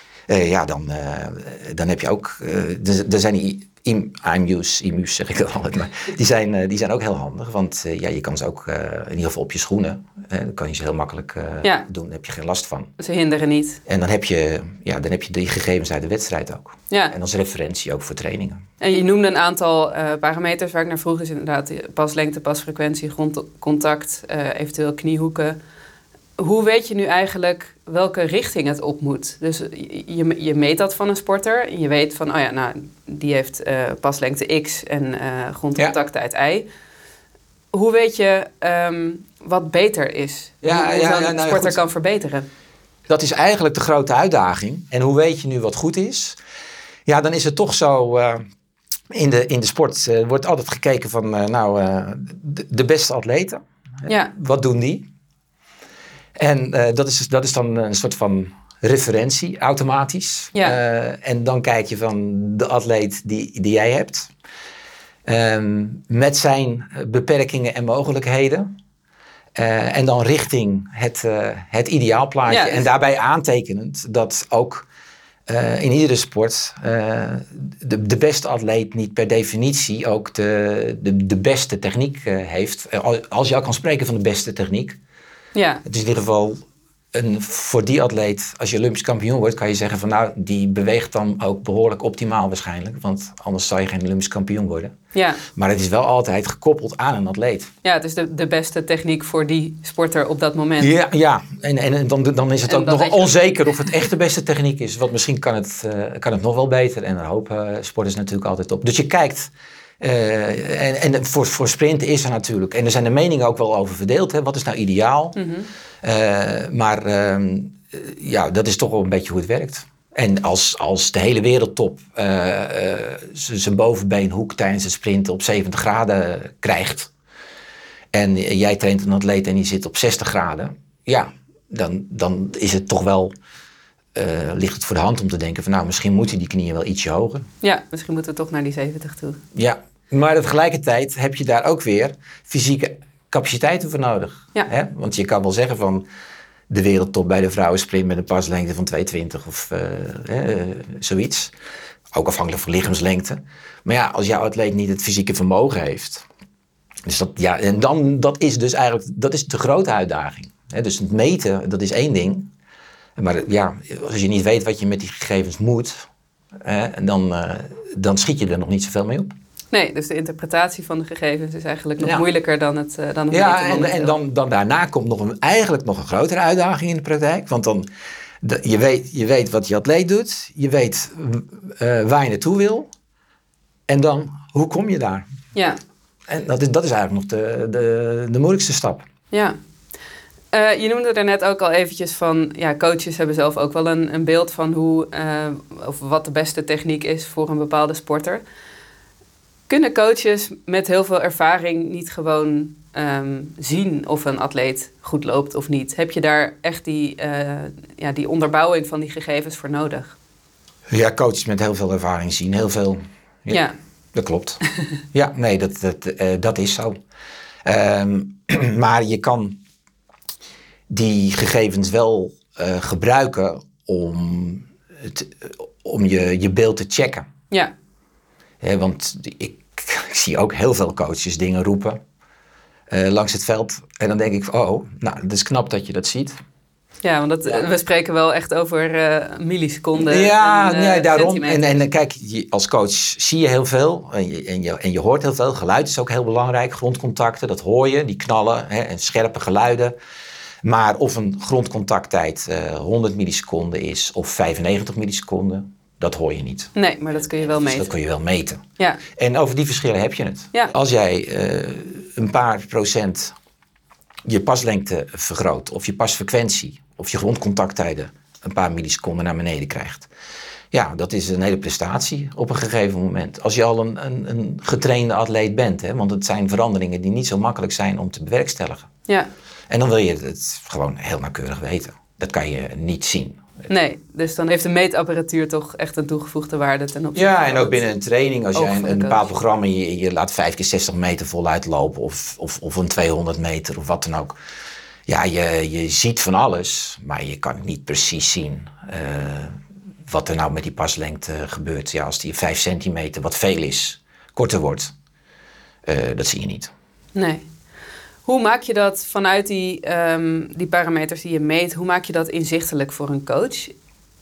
eh, ja, dan, eh, dan heb je ook... eh, er- zijn die im- IMU's, IMU's zeg ik dat altijd, maar die zijn, die zijn ook heel handig. Want ja, je kan ze ook in ieder geval op je schoenen. dan kan je ze heel makkelijk Ja. doen, daar heb je geen last van. Ze hinderen niet. En dan heb, je, ja, dan heb je die gegevens uit de wedstrijd ook. Ja. En als referentie ook voor trainingen. En je noemde een aantal parameters waar ik naar vroeg. Is inderdaad paslengte, pasfrequentie, grondcontact, eventueel kniehoeken. Hoe weet je nu eigenlijk welke richting het op moet? Dus je, je, meet dat van een sporter. En je weet van, oh ja, nou, die heeft eh, paslengte X en eh grondcontacttijd Y. Hoe weet je ehm, wat beter is? Ja, hoe ja, ja, nou ja, sporter goed. kan verbeteren? Dat is eigenlijk de grote uitdaging. En hoe weet je nu wat goed is? Ja, dan is het toch zo. eh, in, de, in de sport wordt altijd gekeken van, nou, de, de beste atleten. Ja, Wat doen die? En eh, dat, is, dat is dan een soort van referentie, automatisch. Ja. Eh, en dan kijk je van de atleet die, die jij hebt. Ehm, met zijn beperkingen en mogelijkheden. Eh, en dan richting het, eh, het ideaalplaatje. Ja, dus- En daarbij aantekenend dat ook in iedere sport de, de beste atleet niet per definitie ook de, de, de beste techniek heeft. Al- als je al kan spreken van de beste techniek. Ja, Het is in ieder geval een, voor die atleet, als je Olympisch kampioen wordt, kan je zeggen van nou, die beweegt dan ook behoorlijk optimaal waarschijnlijk. Want anders zou je geen Olympisch kampioen worden. ja. Maar het is wel altijd gekoppeld aan een atleet. ja, het is de, de beste techniek voor die sporter op dat moment. Ja, ja. En, en dan, dan is het En ook nog onzeker of het echt de beste techniek is. Want misschien kan het, eh, kan het nog wel beter. En daar hopen sporters natuurlijk altijd op. Dus je kijkt. Eh, en en voor, voor sprinten is er natuurlijk. En er zijn de meningen ook wel over verdeeld. Hè. Wat is nou ideaal? Eh, maar ehm, eh, ja, dat is toch wel een beetje hoe het werkt. En als, als de hele wereldtop zijn bovenbeenhoek tijdens het sprinten op 70 graden krijgt. En jij traint een atleet en die zit op 60 graden. Ja, dan, dan is het toch wel. ligt het voor de hand om te denken van nou, misschien moeten die knieën wel ietsje hoger. Ja, misschien moeten we toch naar die 70 toe. Ja, maar tegelijkertijd heb je daar ook weer fysieke capaciteiten voor nodig. Ja. Hè? Want je kan wel zeggen van de wereldtop bij de vrouwen sprint met een paslengte van 2,20 of eh, hè, zoiets. Ook afhankelijk van lichaamslengte. Maar ja, als jouw atleet niet het fysieke vermogen heeft. Dus dat, ja, en dan, dat is dus eigenlijk dat is de grote uitdaging. Hè? Dus het meten, dat is één ding. Maar ja, als je niet weet wat je met die gegevens moet, hè, dan, eh, dan schiet je er nog niet zoveel mee op. Nee, dus de interpretatie van de gegevens is eigenlijk nog Ja. moeilijker dan het, eh, dan het Ja, en, dan, dan daarna komt nog een, eigenlijk nog een grotere uitdaging in de praktijk. Want dan, de- je, weet, je weet wat je atleet doet, je weet eh, waar je naartoe wil. En dan, hoe kom je daar? Ja, En dat is, dat is eigenlijk nog de, de, de moeilijkste stap. Ja. Uh, je noemde er net ook al eventjes van, ja, coaches hebben zelf ook wel een, een beeld van hoe, uh, of wat de beste techniek is voor een bepaalde sporter. Kunnen coaches met heel veel ervaring niet gewoon um, zien of een atleet goed loopt of niet? Heb je daar echt die, uh, ja, die onderbouwing van die gegevens voor nodig? Ja, coaches met heel veel ervaring zien heel veel. Ja, ja. dat klopt. ja, nee, dat, dat, uh, dat is zo. Um, maar je kan die gegevens wel uh, gebruiken om, het, om je, je beeld te checken. Ja. Want ik, ik, zie ook heel veel coaches dingen roepen uh, langs het veld. En dan denk ik, oh, nou, het is knap dat je dat ziet. Ja, want dat, we spreken wel echt over uh, milliseconden. Ja, en, uh, ja daarom. En, en kijk, als coach zie je heel veel en je, en, je, en je hoort heel veel. Geluid is ook heel belangrijk. Grondcontacten, dat hoor je, die knallen hè, en scherpe geluiden. Maar of een grondcontacttijd uh, 100 milliseconden is of 95 milliseconden, dat hoor je niet. Nee, maar dat kun je wel meten. Dus dat kun je wel meten. Ja. En over die verschillen heb je het. Ja. Als jij een paar procent je paslengte vergroot of je pasfrequentie of je grondcontacttijden een paar milliseconden naar beneden krijgt. Ja, dat is een hele prestatie op een gegeven moment. Als je al een, een, een getrainde atleet bent, hè, want het zijn veranderingen die niet zo makkelijk zijn om te bewerkstelligen. Ja. En dan wil je het gewoon heel nauwkeurig weten. Dat kan je niet zien. Nee, dus dan heeft de meetapparatuur toch echt een toegevoegde waarde ten opzichte Ja, en ook binnen een training, als jij een, een bepaald programma, je, je laat 5 keer 60 meter voluit lopen of, of, of een 200 meter of wat dan ook. Ja, je, je ziet van alles, maar je kan niet precies zien uh, wat er nou met die paslengte gebeurt. Ja, als die 5 centimeter, wat veel is, korter wordt, uh, dat zie je niet. Nee. Hoe maak je dat vanuit die, um, die parameters die je meet, hoe maak je dat inzichtelijk voor een coach?